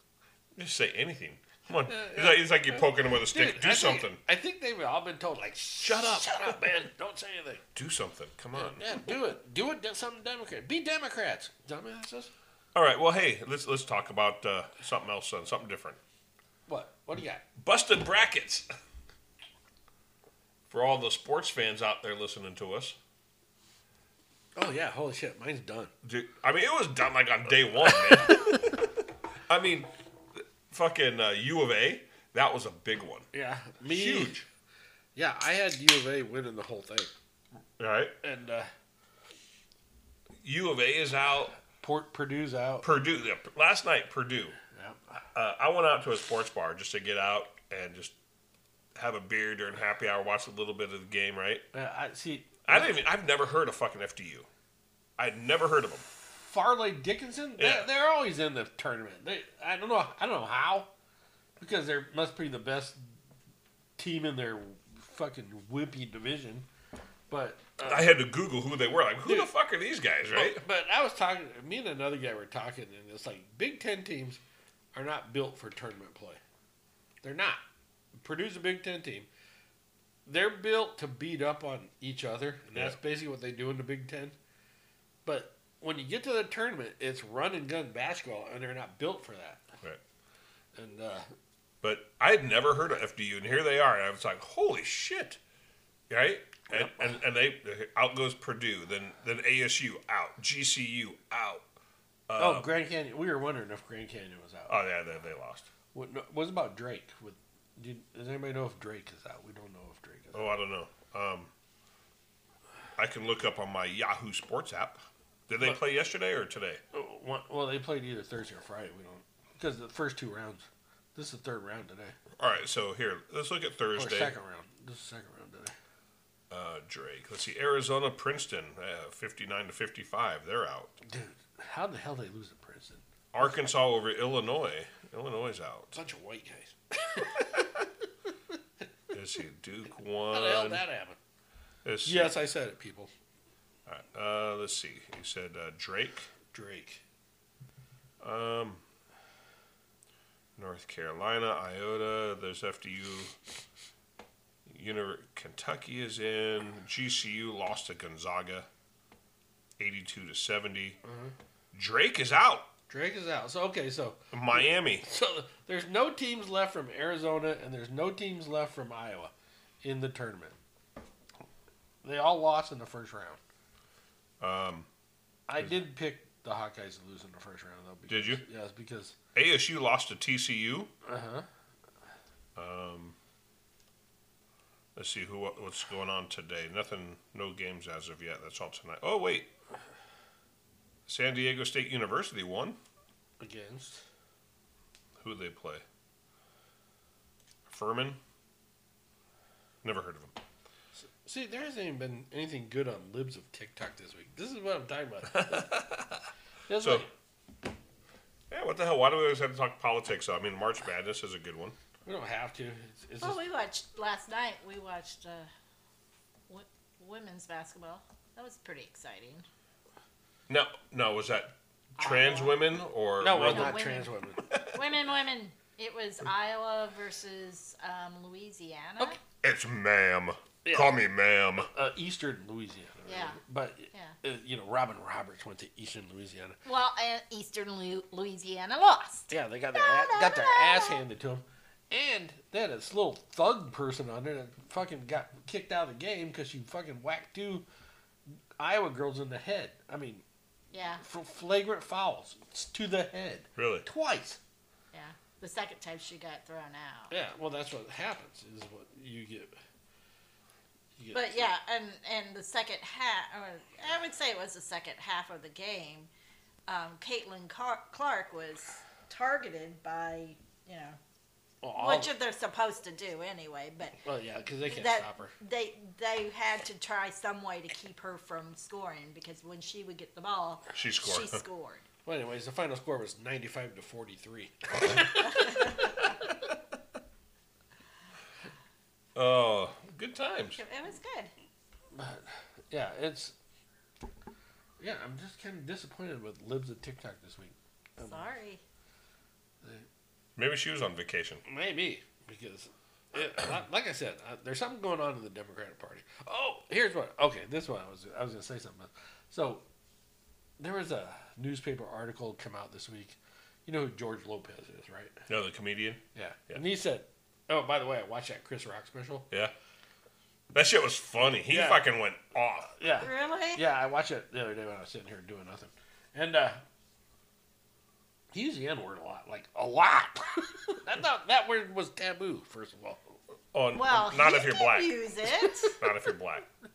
just say anything. Come on. It's like, it's like you're poking them with a stick. Uh, Dude, Do I think- something. I think they've all been told like, shut up, shut up, man, don't say anything. Do something. Come on. Yeah, do it. Do it. Do something Democrat. Be Democrats, dumbasses. All right. Well, hey, let's let's talk about uh, something else, son. Something different. What? What do you got? Busted brackets. For all the sports fans out there listening to us, Oh yeah, holy shit, mine's done. Dude, I mean, it was done like on day one, man. I mean, th- fucking uh, U of A, that was a big one. Yeah, me. Huge. Yeah, I had U of A winning the whole thing, All right. and uh, U of A is out. Port Purdue's out. Purdue, yeah, last night, Purdue. Yeah. Uh, I went out to a sports bar just to get out and just have a beer during happy hour, watch a little bit of the game, right? Uh, I see. I didn't even, I've never heard of fucking FDU. I'd never heard of them. Farley Dickinson. They, Yeah. They're always in the tournament. They, I don't know. I don't know how, because they must be the best team in their fucking wimpy division. But uh, I had to Google who they were. Like, who the Dude. fuck are these guys, right? but I was talking. Me and another guy were talking, and it's like Big Ten teams are not built for tournament play. They're not. Purdue's a Big Ten team. They're built to beat up on each other, and that's Yeah. basically what they do in the Big Ten. But when you get to the tournament, it's run and gun basketball, and they're not built for that. Right. And uh, But I had never heard of FDU, and here they are. And I was like, holy shit, right? And, and, and they out goes Purdue, then then ASU out, GCU out. Uh, oh, Grand Canyon. We were wondering if Grand Canyon was out. Oh yeah, they, they lost. what, no, what about Drake? With did, does anybody know if Drake is out? We don't know if Drake is. out. Oh, I don't know. Um, I can look up on my Yahoo Sports app. Did they play yesterday or today? Oh, one- Well, they played either Thursday or Friday. We don't because the first two rounds. This is the third round today, All right, so here let's look at or Thursday. second round. This is the second round today. Uh, Drake. Let's see, Arizona Princeton, uh, fifty-nine to fifty-five. They're out. Dude, how the hell they lose to Princeton? Arkansas over Illinois. Illinois is out. Bunch of white guys. Let's see, Duke How the hell one. that happen? Let's see. Yes, I said it, people. All right, uh, let's see. He said uh, Drake, Drake. um, North Carolina, Iota. There's FDU. Univer- Kentucky is in. GCU lost to Gonzaga, eighty-two to 70 Drake is out. Drake is out. So okay, so Miami. so there's no teams left from Arizona, and there's no teams left from Iowa in the tournament. They all lost in the first round. Um, I did pick the Hawkeyes to lose in the first round, though. Did because- you? Yes, because ASU lost to TCU. uh huh. Um, let's see who what, what's going on today. Nothing, no games as of yet. That's all tonight. Oh wait, San Diego State University won. Against Who they play? Furman. Never heard of him. See, there hasn't even been anything good on libs of TikTok this week. This is what I'm talking about. This So- week- Yeah, what the hell? Why do we always have to talk politics? I mean, March Madness is a good one. we don't have to. It's, it's Well, just, we watched last night. We watched uh, w- women's basketball. That was pretty exciting. No, no, was that trans women or no, we're no, not women. trans women. women, women. It was Iowa versus um, Louisiana. Okay. It's ma'am. Yeah. Call me ma'am. Uh, Eastern Louisiana. right? Yeah. But, Yeah. uh, you know, Robin Roberts went to Eastern Louisiana. Well, and Eastern Lu- Louisiana lost. Yeah, they got their, a- got their ass handed to them. And they had this little thug person on there that fucking got kicked out of the game because she fucking whacked two Iowa girls in the head. I mean, Yeah, for flagrant fouls It's to the head. Really? Twice. yeah. The second time she got thrown out. Yeah, well, that's what happens. Is what you get. you get- But yeah, and and the second half, or I would say it was the second half of the game. Um, Caitlin Car- Clark was targeted by you know well, all- which they're supposed to do anyway, but well, yeah, because they can't that stop her. they they had to try some way to keep her from scoring because when she would get the ball, She scored. she scored. Well, anyways, the final score was ninety-five to forty-three. Oh, good times. It, it was good. Yeah, it's. Yeah, I'm just kind of disappointed with libs of TikTok this week. Sorry. Maybe she was on vacation. Maybe because, it, like- like I said, uh, there's something going on in the Democratic Party. Oh, here's what. Okay, this one I was I was gonna say something. About. So, there was a newspaper article come out this week. You know who George Lopez is, right? No, the comedian. Yeah. And he said, "Oh, by the way, I watched that Chris Rock special." Yeah. That shit was funny. He Yeah. fucking went off. Yeah. Really? Yeah, I watched it the other day when I was sitting here doing nothing, and uh, he used the N word a lot, like a lot. that not, that word was taboo, first of all. On Well, not he if you're can black. use it. Not if you're black.